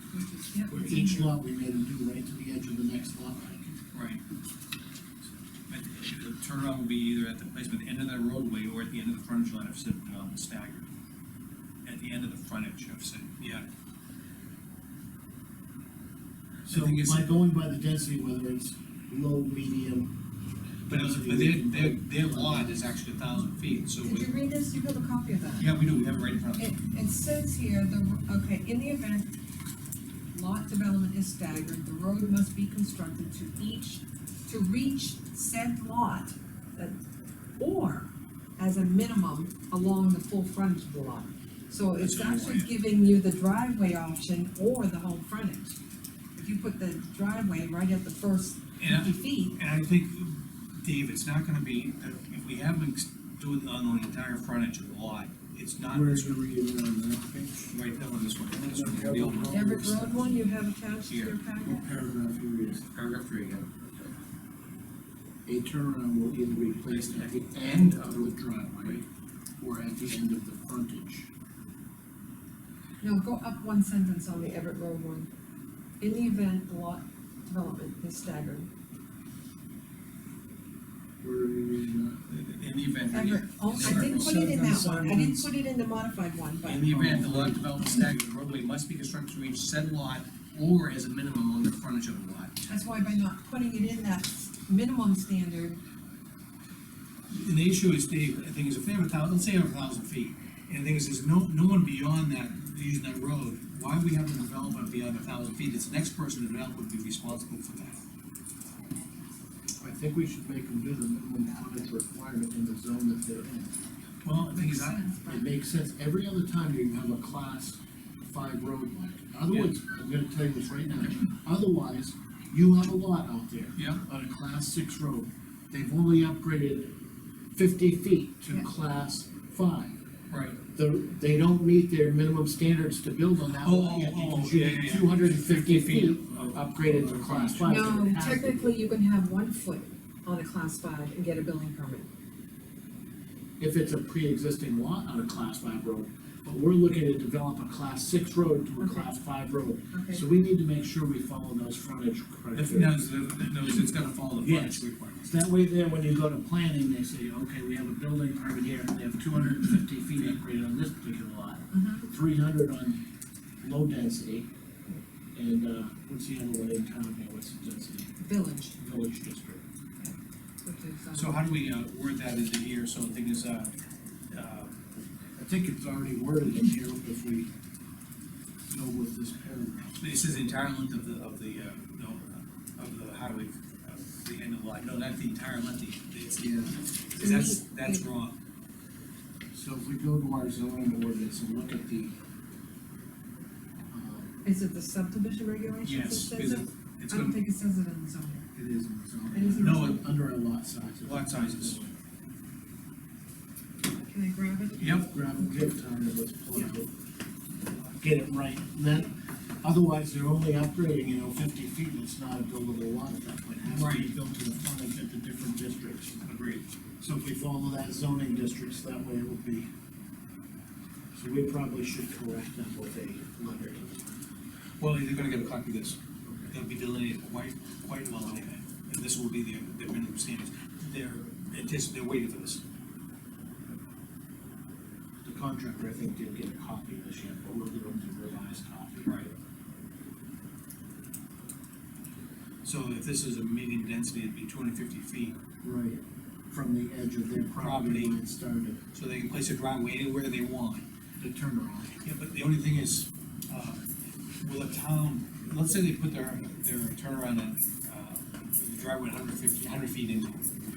Where each lot, we made them do right to the edge of the next lot line. Right. But the turnaround will be either at the place at the end of the roadway or at the end of the frontage line of Citadel um, staggered. At the end of the frontage of Citadel, yeah. So thing is- by going by the density, whether it's low, medium. But, it's- but their, their, their lot is actually a thousand feet, so Did you we, read this? You have a copy of that? yeah, we do, we have it right in front of us. It, it says here, the, okay, in the event lot development is staggered, the road must be constructed to each, to reach said lot, that, or as a minimum along the full frontage of the lot. So it's That's what I actually wanted. giving you the driveway option or the whole frontage. If you put the driveway right at the first Yeah. fifty feet, And I think, Dave, it's not gonna be, if we have them do it on the entire frontage of the lot, it's not Where's the reading on that page? right there on this one, this one, the old one. Everett Road one you have attached to your Here. packet? What paragraph you read? Paragraph three again. A turnaround will either be placed at the end of the driveway or at the end of the frontage. No, go up one sentence on the Everett Road one. In the event the lot development is staggered. Where are you reading that? In the event. Everett, oh, I didn't put it in that one, I didn't Sentence. put it in the modified one, but, In the event the lot development staggered, the roadway must be constructed to reach said lot or as a minimum on the frontage of the lot. that's why by not putting it in that minimum standard, And the issue is, Dave, I think is if they have a thousand, let's say they have a thousand feet, and the thing is, there's no, no one beyond that using that road, why would we have a development beyond a thousand feet? It's the next person to develop would be responsible for that. I think we should make them do the minimum frontage requirement in the zone that they're in. Well, the thing makes is, I, sense, but. It makes sense, every other time you have a class five road like, otherwise, I'm gonna tell you this right now, otherwise, you have a lot out there. Yeah. On a class six road, they've only upgraded fifty feet to Yeah. class five. right, The, they don't meet their minimum standards to build on that Oh, lot yet, oh, oh, because yeah, yeah, yeah. two hundred and fifty 50 feet feet of- upgraded to class five. so it No, has to be. technically you can have one foot on a class five and get a building permit. if it's a pre-existing lot on a class five road. But we're looking to develop a class six road to a Okay. class five road. Okay. So we need to make sure we follow those frontage if, criteria. no, it's, no, it's- it's gonna follow the Yes. frontage requirements. That way there, when you go to planning, they say, okay, we have a building permit here, and they have two hundred and fifty feet upgraded on this particular lot. Mm-hmm. Three hundred on low density, and, uh, what's the other one in town here, what's the density, Village, village district? which is, um. So how do we, uh, word that into here, so the thing is, uh, uh, I think it's already worded in here if we go with this paragraph. This is the entire length of the, of the, uh, no, uh, of the highway, of the end of the line, no, not the entire length, the- it's the, because that's, that's wrong. So if we go to our zoning ordinance and look at the, um, Is it the subdivision regulations Yes, that says because it? it's I don't gonna, think it says it in the zoning. it is in the It is zoning. in the No, it- zoning. Under our lot sizes. lot sizes. Can I grab it? Yep, Grab and give time to this political. Get it right, And then, otherwise they're only upgrading, you know, fifty feet, it's not a buildable lot at that point. It has to be Right. built to the frontage at the different districts. agreed. So if we follow that zoning districts, that way it would be. So we probably should correct that with a letter. Well, they're gonna get a copy of this, they'll be delineated quite, quite well anyway, and this will be their, their minimum standards. They're, antici- they're waiting for this. The contractor, I think, did get a copy of this yet, but we'll give him the revised copy. Right. So if this is a median density, it'd be two hundred and fifty feet, Right, from the edge of their property Property. line started so they can place a driveway anywhere they want. the turnaround. Yeah, but the only thing is, uh, will a town, let's say they put their, their turnaround at, uh, the driveway 150 100 feet into it.